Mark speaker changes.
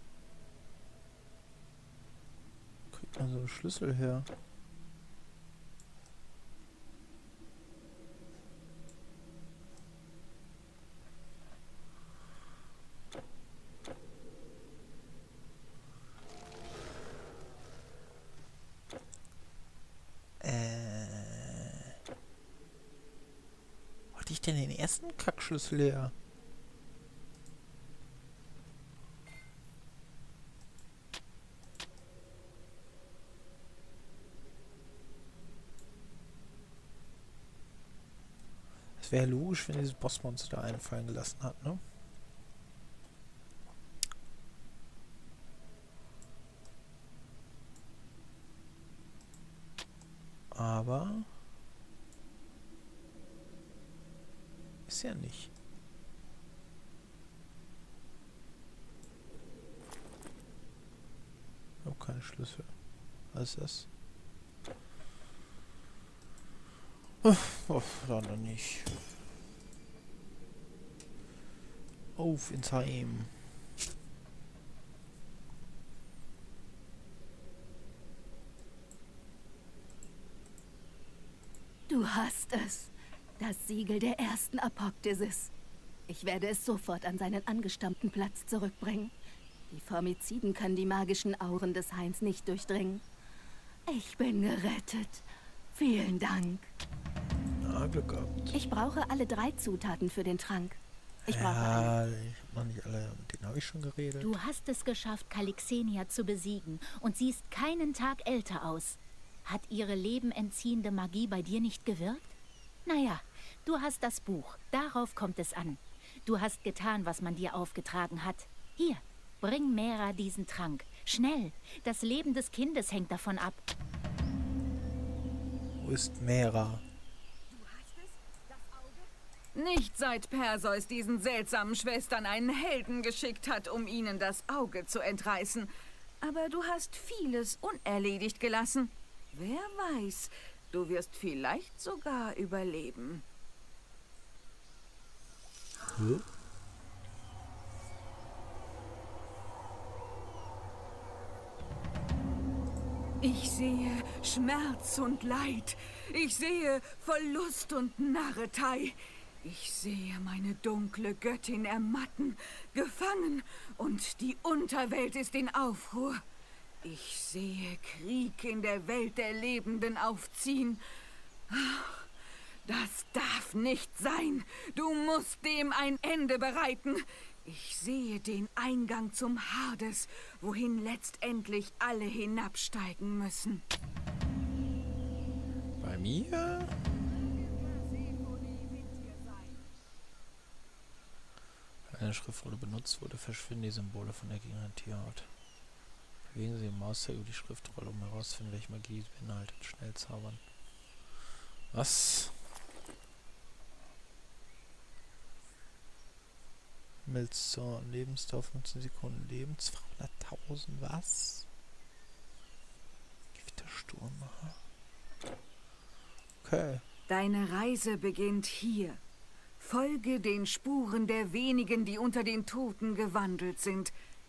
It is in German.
Speaker 1: Kriegt man so einen Schlüssel her? Ersten Kackschlüssel her? Es wäre logisch, wenn dieses Bossmonster einfallen gelassen hat, ne? Aber... Ist ja nicht. Ich habe keinen Schlüssel. Was ist das? Oh, oh, dann nicht. Auf ins Heim.
Speaker 2: Du hast es. Das Siegel der ersten Apoktesis. Ich werde es sofort an seinen angestammten Platz zurückbringen. Die Formiziden können die magischen Auren des Hains nicht durchdringen. Ich bin gerettet. Vielen Dank.
Speaker 1: Na, Glück gehabt.
Speaker 2: Ich brauche alle drei Zutaten für den Trank. Ich brauche
Speaker 1: ja, ich hab noch nicht alle. Mit denen habe ich schon geredet.
Speaker 3: Du hast es geschafft, Kalixenia zu besiegen und siehst keinen Tag älter aus. Hat ihre lebenentziehende Magie bei dir nicht gewirkt? Naja, du hast das Buch. Darauf kommt es an. Du hast getan, was man dir aufgetragen hat. Hier, bring Mera diesen Trank. Schnell. Das Leben des Kindes hängt davon ab.
Speaker 1: Wo ist Mera?
Speaker 4: Nicht seit Perseus diesen seltsamen Schwestern einen Helden geschickt hat, um ihnen das Auge zu entreißen. Aber du hast vieles unerledigt gelassen. Wer weiß, du wirst vielleicht sogar überleben. Ich sehe Schmerz und Leid. Ich sehe Verlust und Narretei. Ich sehe meine dunkle Göttin ermatten, gefangen, und die Unterwelt ist in Aufruhr. Ich sehe Krieg in der Welt der Lebenden aufziehen. Ach, Das darf nicht sein. Du musst dem ein Ende bereiten. Ich sehe den Eingang zum Hades, wohin letztendlich alle hinabsteigen müssen.
Speaker 1: Bei mir? Eine Schriftrolle benutzt wurde, verschwinden die Symbole von der gegnerischen Tierart. Bewegen Sie den Mauszeiger über die Schriftrolle, um herauszufinden, welche Magie sie beinhaltet. Schnell zaubern. Was? Milz zur Lebensdauer 15 Sekunden Leben. 200.000, was? Gewittersturm. Okay.
Speaker 4: Deine Reise beginnt hier. Folge den Spuren der wenigen, die unter den Toten gewandelt sind.